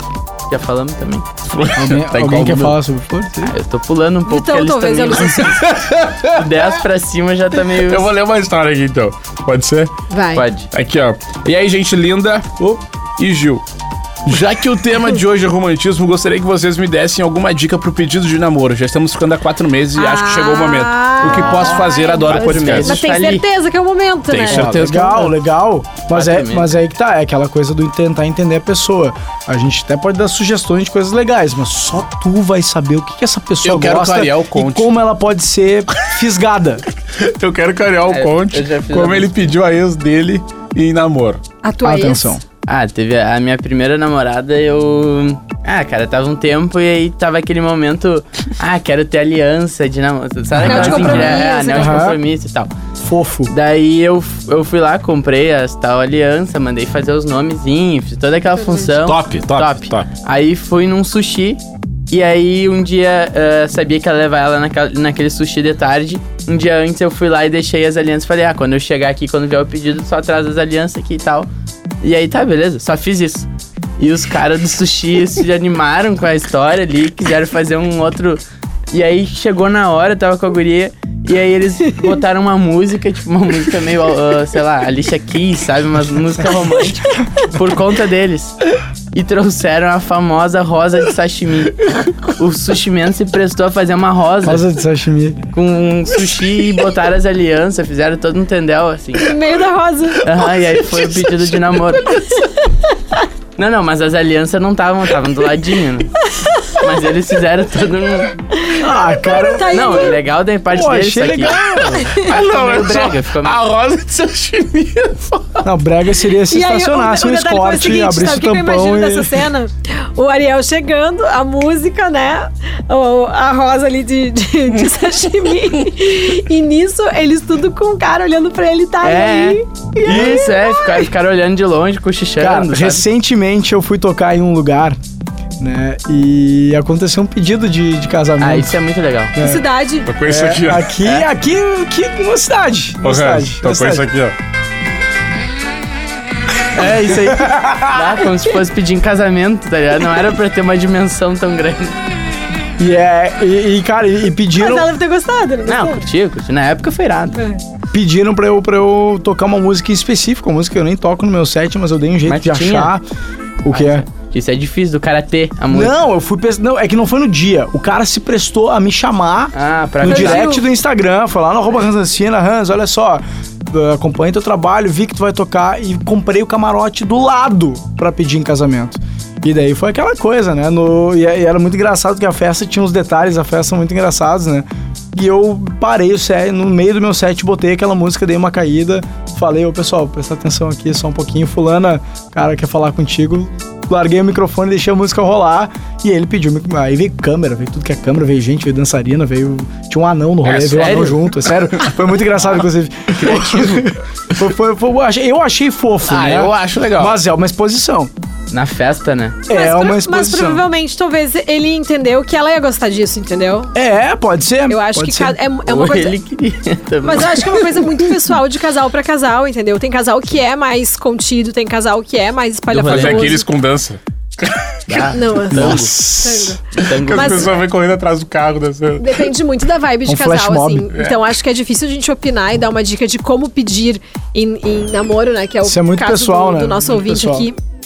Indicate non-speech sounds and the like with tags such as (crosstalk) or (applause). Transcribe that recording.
Já falamos também. (laughs) Alguém, Tá em alguém qual quer número? falar sobre flores? Ah, Eu tô pulando um pouco. Então, porque eles talvez também- eu não sei. (laughs) 10 pra cima já tá meio. Eu vou ler uma história aqui então. Pode ser? Vai. Pode. Aqui, ó. E aí, gente linda Ô, e Gil. Já que o tema de hoje é romantismo, gostaria que vocês me dessem alguma dica pro pedido de namoro. Já estamos ficando há quatro meses e acho que chegou o momento. O que posso fazer? Adoro Ah, podcast. Mas tem Ali. certeza que é o momento, Tem né? certeza. Ah, legal, legal. Mas é, Exatamente. mas é aí que tá, é aquela coisa do tentar entender a pessoa. A gente até pode dar sugestões de coisas legais, mas só tu vai saber o que, que essa pessoa Eu quero gosta que o Ariel e conte. como ela pode ser fisgada. Eu quero que o Ariel É, conte eu já fiz como a ele pediu a ex dele em namoro. A tua ex. Atenção. Ah, teve a, a minha primeira namorada, eu. Ah, cara, tava um tempo e aí tava aquele momento. Ah, quero ter aliança de namoro. Sabe aquela Anel de assim, que compromisso, é, anel de né? compromisso e tal. Fofo. Daí eu, eu fui lá, comprei as tal aliança, mandei fazer os nomezinhos, fiz toda aquela função. Top, top, top. Aí fui num sushi. E aí um dia ah, sabia que ia levar ela naquela- naquele sushi de tarde. Um dia antes eu fui lá e deixei as alianças. Falei, ah, quando eu chegar aqui, quando vier o pedido, só traz as alianças aqui e tal. E aí tá, beleza, só fiz isso. E os caras do sushi se (laughs) animaram com a história ali, quiseram fazer um outro. E aí chegou na hora, eu tava com a guria. E aí eles botaram uma música, tipo uma música meio, ah, sei lá, Alicia Keys, sabe? Umas músicas românticas por conta deles. E trouxeram a famosa rosa de sashimi. O sushi man se prestou a fazer uma rosa Rosa de sashimi. com um sushi e botaram as alianças, fizeram todo um tendel assim. No meio da rosa. Aham, e aí foi o pedido de namoro. Não, não, mas as alianças não estavam, estavam do ladinho, né? Mas eles fizeram todo um. Ah, cara. Tá Não, o legal da parte Pô, dele é isso achei aqui. legal. Ah, não, é meio só brega, ficou meio- a rosa de seu chinelo. Não, brega seria se E aí, o, estacionasse o um detalhe foi o escorte, seguinte, sabe abrisse o o que eu imagino tampão dessa e. cena? O Ariel chegando, a música, né? O- a rosa ali de, de, de sashimi. e nisso, eles tudo com o cara olhando pra ele, tá É. aí. Isso, é, ficar- ficaram olhando de longe, Cara, cochichando. sabe? recentemente eu fui tocar em um lugar, né? E aconteceu um pedido de, de casamento. Ah, isso é muito legal. Que cidade. Tô com isso É, aqui, ó. Aqui, É. aqui, aqui, numa cidade. Numa cidade. Tô numa com isso cidade. aqui, ó. É, isso aí. Lá, como se fosse pedir em casamento, tá ligado? Não era pra ter uma dimensão tão grande. E, é, e, e, cara, e e Mas pediram, ela deve ter gostado, né? não Não, gostou? curti, curti. Na época foi irado. É. pediram pra, eu, pra eu tocar uma música em específico, uma música que eu nem toco no meu set, mas eu dei um jeito Mas de tinha? achar o Ah, que é. Isso é difícil do cara ter a música. Não, eu fui pes- Não, é que não foi no dia. O cara se prestou a me chamar Ah, pra no cantar. direct do Instagram, foi lá no arroba Hans Ancina, Hans, olha só, eh, acompanha teu trabalho, vi que tu vai tocar e comprei o camarote do lado pra pedir em casamento. E daí foi aquela coisa, né? No, e, e era muito engraçado que a festa tinha uns detalhes, a festa muito engraçados, né? E eu parei o set, no meio do meu set, botei aquela música, dei uma caída, falei, ô pessoal, presta atenção aqui só um pouquinho, fulana, cara, quer falar contigo. Larguei o microfone, deixei a música rolar e ele pediu. mic- Aí veio câmera, veio tudo que é câmera, veio gente, veio dançarina, veio. Tinha um anão no rolê, É veio um anão sério? junto, é sério. Foi muito engraçado, inclusive. foi, foi- foi- eu achei- eu achei fofo, Ah, né? eu acho legal. Mas é uma exposição. Na festa, né? é pro- uma mas exposição. provavelmente, talvez ele entendeu que ela ia gostar disso, entendeu? é, pode ser. Eu acho pode que ser. ca- é, é uma Ou coisa. ele queria também. Mas eu acho que é uma coisa muito pessoal de casal pra casal, entendeu? Tem casal que é mais contido, tem casal que é mais Mas espalhafatoso. Fazer aqueles com dança. Não, assim, Nossa. tango. Que Tango. Mas- as pessoas vêm correndo atrás do carro dançando. Depende muito da vibe de Um flash casal, mob. assim. Então acho que é difícil a gente opinar e dar uma dica de como pedir em, em namoro, né? Que é o Isso é muito caso pessoal, do, do né? nosso Muito ouvinte pessoal. aqui.